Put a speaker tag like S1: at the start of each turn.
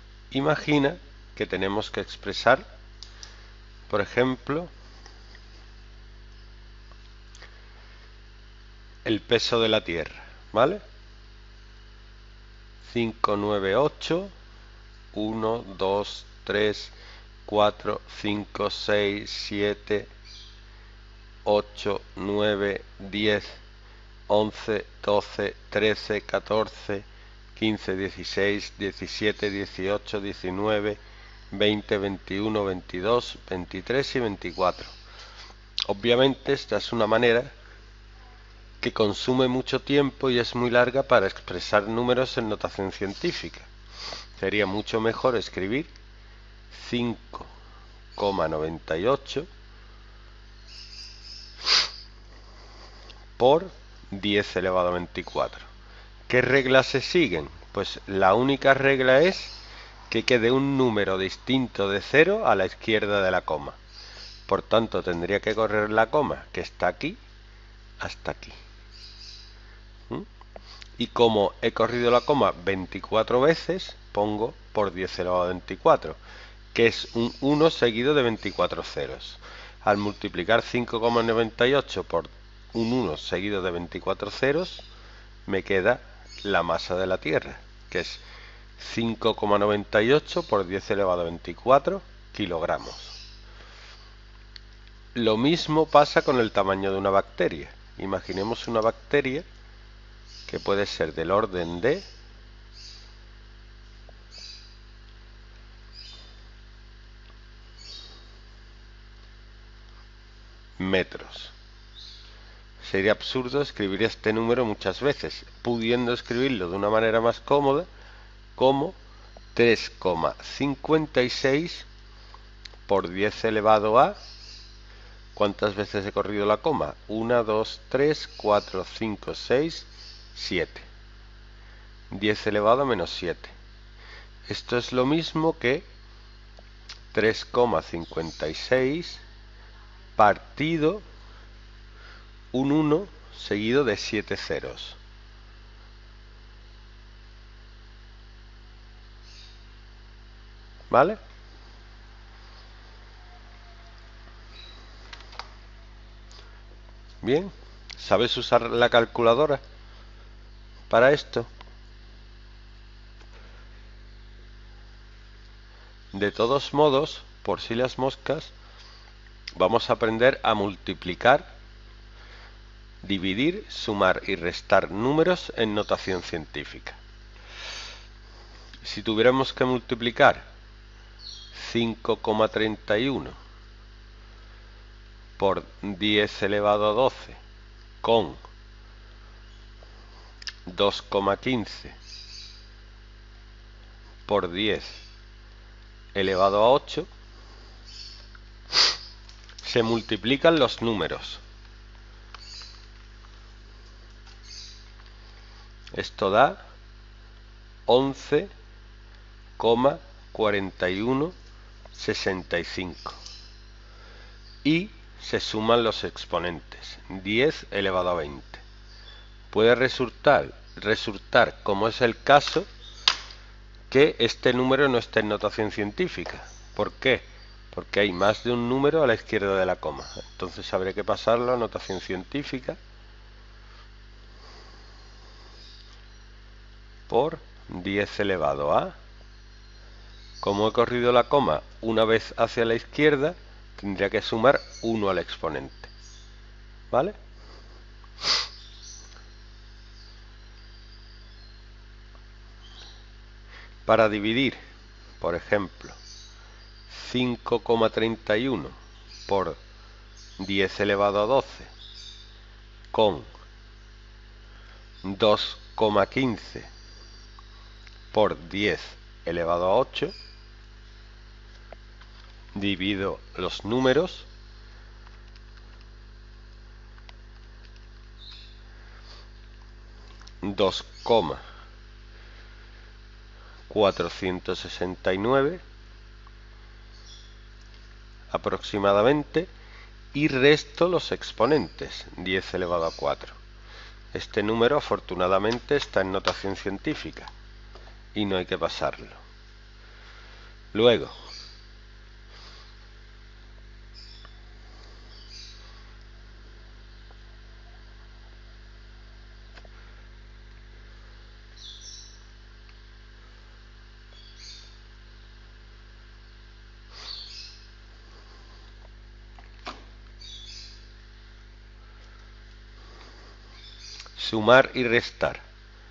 S1: Imagina que tenemos que expresar, por ejemplo, el peso de la Tierra, ¿vale? 5, 9, 8, 1, 2, 3, 4, 5, 6, 7, 8, 9, 10, 11, 12, 13, 14, 15, 16, 17, 18, 19, 20, 21, 22, 23 y 24. Obviamente esta es una manera que consume mucho tiempo y es muy larga para expresar números en notación científica. Sería mucho mejor escribir 5,98 por 10 elevado a 24. ¿Qué reglas se siguen? Pues la única regla es que quede un número distinto de 0 a la izquierda de la coma. Por tanto, tendría que correr la coma que está aquí hasta aquí. ¿Mm? Y como he corrido la coma 24 veces, pongo por 10 elevado a 24, que es un 1 seguido de 24 ceros. Al multiplicar 5,98 por un 1 seguido de 24 ceros, me queda la masa de la Tierra, que es 5,98 por 10 elevado a 24 kilogramos. Lo mismo pasa con el tamaño de una bacteria. Imaginemos una bacteria que puede ser del orden de metros. Sería absurdo escribir este número muchas veces, pudiendo escribirlo de una manera más cómoda como 3,56 por 10 elevado a ¿Cuántas veces he corrido la coma? 1, 2, 3, 4, 5, 6, 7. 10 elevado a menos 7. Esto es lo mismo que 3,56 partido un 1 seguido de 7 ceros. ¿Vale? Bien, ¿sabes usar la calculadora para esto? De todos modos, por si las moscas, vamos a aprender a multiplicar, dividir, sumar y restar números en notación científica. Si tuviéramos que multiplicar 5,31 por 10 elevado a 12 con 2,15 por 10 elevado a 8 se multiplican los números. Esto da 11,4165. Y se suman los exponentes. 10 elevado a 20. Puede resultar, resultar, como es el caso, que este número no esté en notación científica. ¿Por qué? porque hay más de un número a la izquierda de la coma. Entonces habría que pasarlo a notación científica por 10 elevado a. Como he corrido la coma una vez hacia la izquierda, tendría que sumar 1 al exponente. ¿Vale? Para dividir, por ejemplo, 5,31 por 10 elevado a 12 con 2,15 por 10 elevado a 8 divido los números dos coma cuatrocientos sesenta y nueve aproximadamente y resto los exponentes, 10 elevado a 4. Este número afortunadamente está en notación científica. Y no hay que pasarlo. Luego, Sumar y restar.